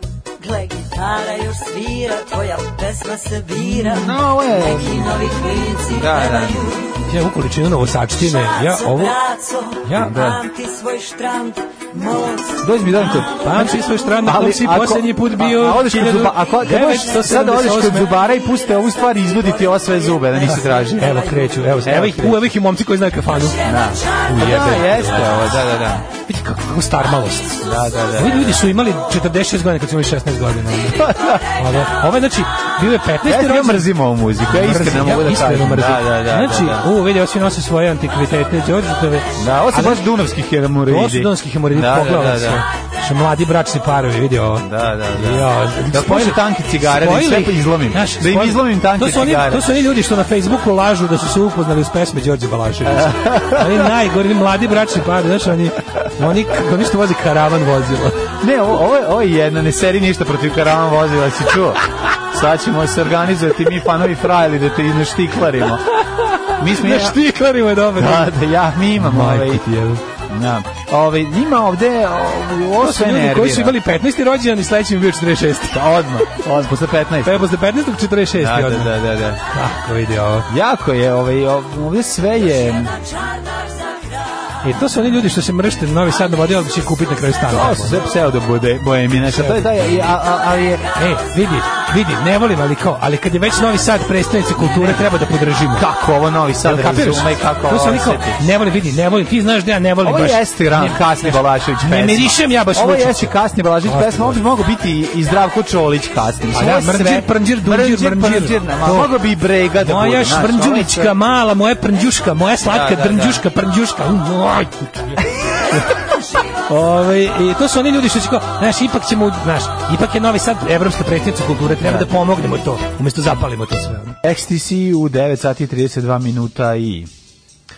Gle, gitara još svira Tvoja pesma se bira No, ovo je- Neki novi klinci Da, da. pevaju ja ovu količinu novosačtine, ja Šaco, ovo... braco, Ja, da. pamti svoj štrand Most Dođi mi dođi kod... Pamci svoj stran, na kom si ako- posljednji put bio... A, a odeš kod zuba, ako kad budeš sada odeš kod 1978.. zubara i puste ovu stvar i izvaditi ova sve zube da nisi tražio. Evo kreću, evo, evo, ih, u, evo ih i momci koji znaju kafanu. Da. Da, jeste, ovo, da, da, da. Vidi kako, kako star malost. Da, da, da. Ovi ljudi su imali 46 godina kad su imali 16 godina. Ovo, ovo je, znači, bio je 15. Ja, ja rođendan. mrzim ovu muziku, ja iskreno mogu da iskreno kažem. Da, mrzim. da, da. Znači, da, da. u, vidi, ovi nose svoje antikvitete, Đorđetove. Da, ovo su Ali- baš dunavski hemoroidi. Ovo su donski hemoridi, Da, da, pogledala da, sam. da. Što mladi bračni parovi, vidi ovo. Da, da, da. Ja, Da spojim tanke cigare, da ih sve izlomim. Znaš, Da im spojili- izlomim tanke to su oni, cigare. To su oni ljudi što na Facebooku lažu da su se upoznali uz pesme Đorđe Balaševića. oni najgori, oni mladi bračni parovi, znaš, oni, oni, oni što voze karavan vozilo. Ne, ovo, ovo, je- ovo je jedna, ne seri ništa protiv karavan vozila, si čuo. Sad ćemo se organizovati mi fanovi frajli da te naštiklarimo. Mi smo na štiklarima je dobro. Da, da, ja, mi imamo ovaj. Da. Ovaj ima ovde ovo sve Ljudi nervira. koji su imali 15. rođendan i sledeći im je bio 46. Da, odmah, odmah, posle 15. Pa je posle 15. 46. Da, da, odmah. da, da, da. Kako vidi ovo. Jako je, ovaj, ovde sve je... E, to su oni ljudi što se mršte na Novi Sad na vodi, ali će kupiti na kraju stana. To su sve pseudo bude, bojemina. To je, da, je, a, a, ali je... E, vidi, vidi, ne volim, ali kao, ali kad je već Novi Sad predstavnice kulture, treba da podržimo. Kako ovo Novi Sad Jel kapiraš? razume i kako To ovo su oni kao, osjeti? ne volim, vidi, ne volim, ti znaš da ja ne volim Ovo baš. jeste ran, Ne, kasni Balašević pesma. Ne mirišem ja baš Ovo Vučića. jeste kasni Balašević Kasni pesma, ovo bi mogao biti i Zdravko Čolić kasni. A da, Ovo je sve- mrđir, prnđir, dunđir, mrnđir. na- ma, To. Mogao bi i brega da bude. Moja znaš, ovo je sve- švrnđulička mala, moja prnđuška, moja slatka Da, da, da. drnđuška, prnđuška. Uaj. Ove, Ovaj, i to su oni ljudi što će kao, znaš, ipak ćemo, znaš, ipak je Novi Sad evropska pretnica kulture, treba da pomognemo to, umesto zapalimo to sve. ono. XTC u 9 sati i 32 minuta i